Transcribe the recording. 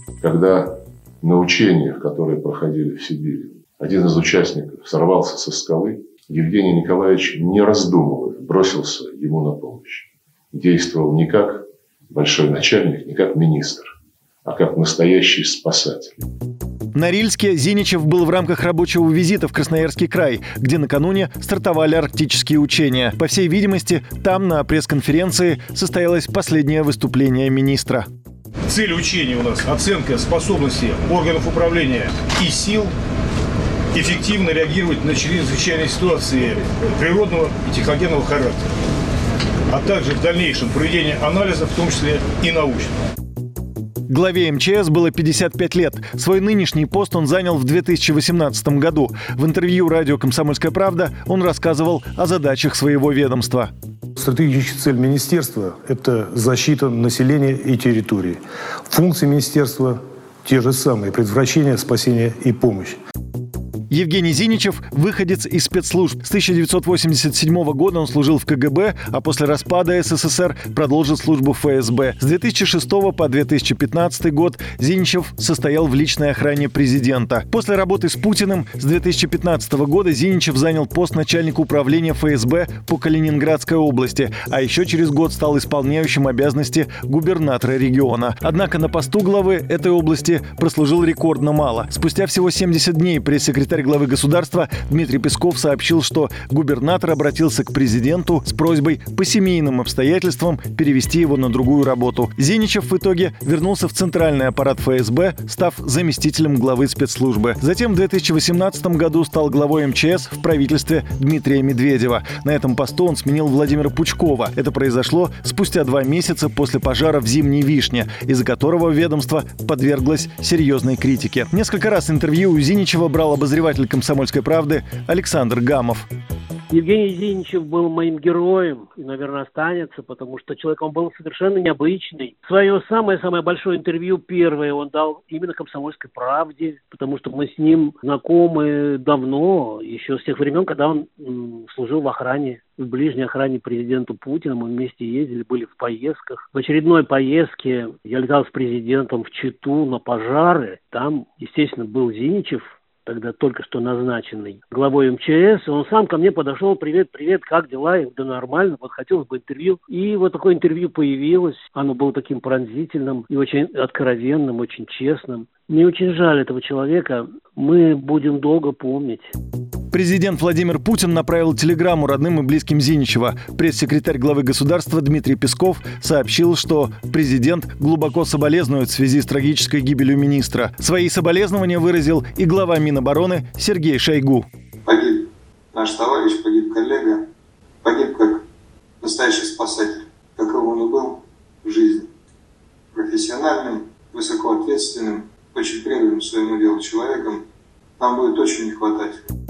Когда на учениях, которые проходили в Сибири, один из участников сорвался со скалы, Евгений Николаевич, не раздумывая, бросился ему на помощь. Действовал не как большой начальник, не как министр, а как настоящий спасатель. В Норильске Зиничев был в рамках рабочего визита в Красноярский край, где накануне стартовали арктические учения. По всей видимости, там на пресс-конференции состоялось последнее выступление министра. Цель учений у нас – оценка способности органов управления и сил эффективно реагировать на чрезвычайные ситуации природного и техногенного характера, а также в дальнейшем проведение анализа, в том числе и научного. Главе МЧС было 55 лет. Свой нынешний пост он занял в 2018 году. В интервью радио «Комсомольская правда» он рассказывал о задачах своего ведомства. Стратегическая цель министерства – это защита населения и территории. Функции министерства те же самые – предотвращение, спасение и помощь. Евгений Зиничев – выходец из спецслужб. С 1987 года он служил в КГБ, а после распада СССР продолжил службу в ФСБ. С 2006 по 2015 год Зиничев состоял в личной охране президента. После работы с Путиным с 2015 года Зиничев занял пост начальника управления ФСБ по Калининградской области, а еще через год стал исполняющим обязанности губернатора региона. Однако на посту главы этой области прослужил рекордно мало. Спустя всего 70 дней пресс-секретарь Секретарь главы государства Дмитрий Песков сообщил, что губернатор обратился к президенту с просьбой по семейным обстоятельствам перевести его на другую работу. Зиничев в итоге вернулся в центральный аппарат ФСБ, став заместителем главы спецслужбы. Затем в 2018 году стал главой МЧС в правительстве Дмитрия Медведева. На этом посту он сменил Владимира Пучкова. Это произошло спустя два месяца после пожара в Зимней Вишне, из-за которого ведомство подверглось серьезной критике. Несколько раз интервью у Зиничева брал обозреватель обозреватель «Комсомольской правды» Александр Гамов. Евгений Зиничев был моим героем и, наверное, останется, потому что человек он был совершенно необычный. Свое самое-самое большое интервью первое он дал именно «Комсомольской правде», потому что мы с ним знакомы давно, еще с тех времен, когда он служил в охране, в ближней охране президенту Путина. Мы вместе ездили, были в поездках. В очередной поездке я летал с президентом в Читу на пожары. Там, естественно, был Зиничев, тогда только что назначенный главой МЧС, он сам ко мне подошел, привет, привет, как дела? Я да нормально, вот хотелось бы интервью. И вот такое интервью появилось, оно было таким пронзительным и очень откровенным, очень честным. Мне очень жаль этого человека, мы будем долго помнить. Президент Владимир Путин направил телеграмму родным и близким Зиничева. Пресс-секретарь главы государства Дмитрий Песков сообщил, что президент глубоко соболезнует в связи с трагической гибелью министра. Свои соболезнования выразил и глава Минобороны Сергей Шойгу. Погиб наш товарищ, погиб коллега, погиб как настоящий спасатель, каков он и был в жизни. Профессиональным, высокоответственным, очень преданным своему делу человеком нам будет очень не хватать.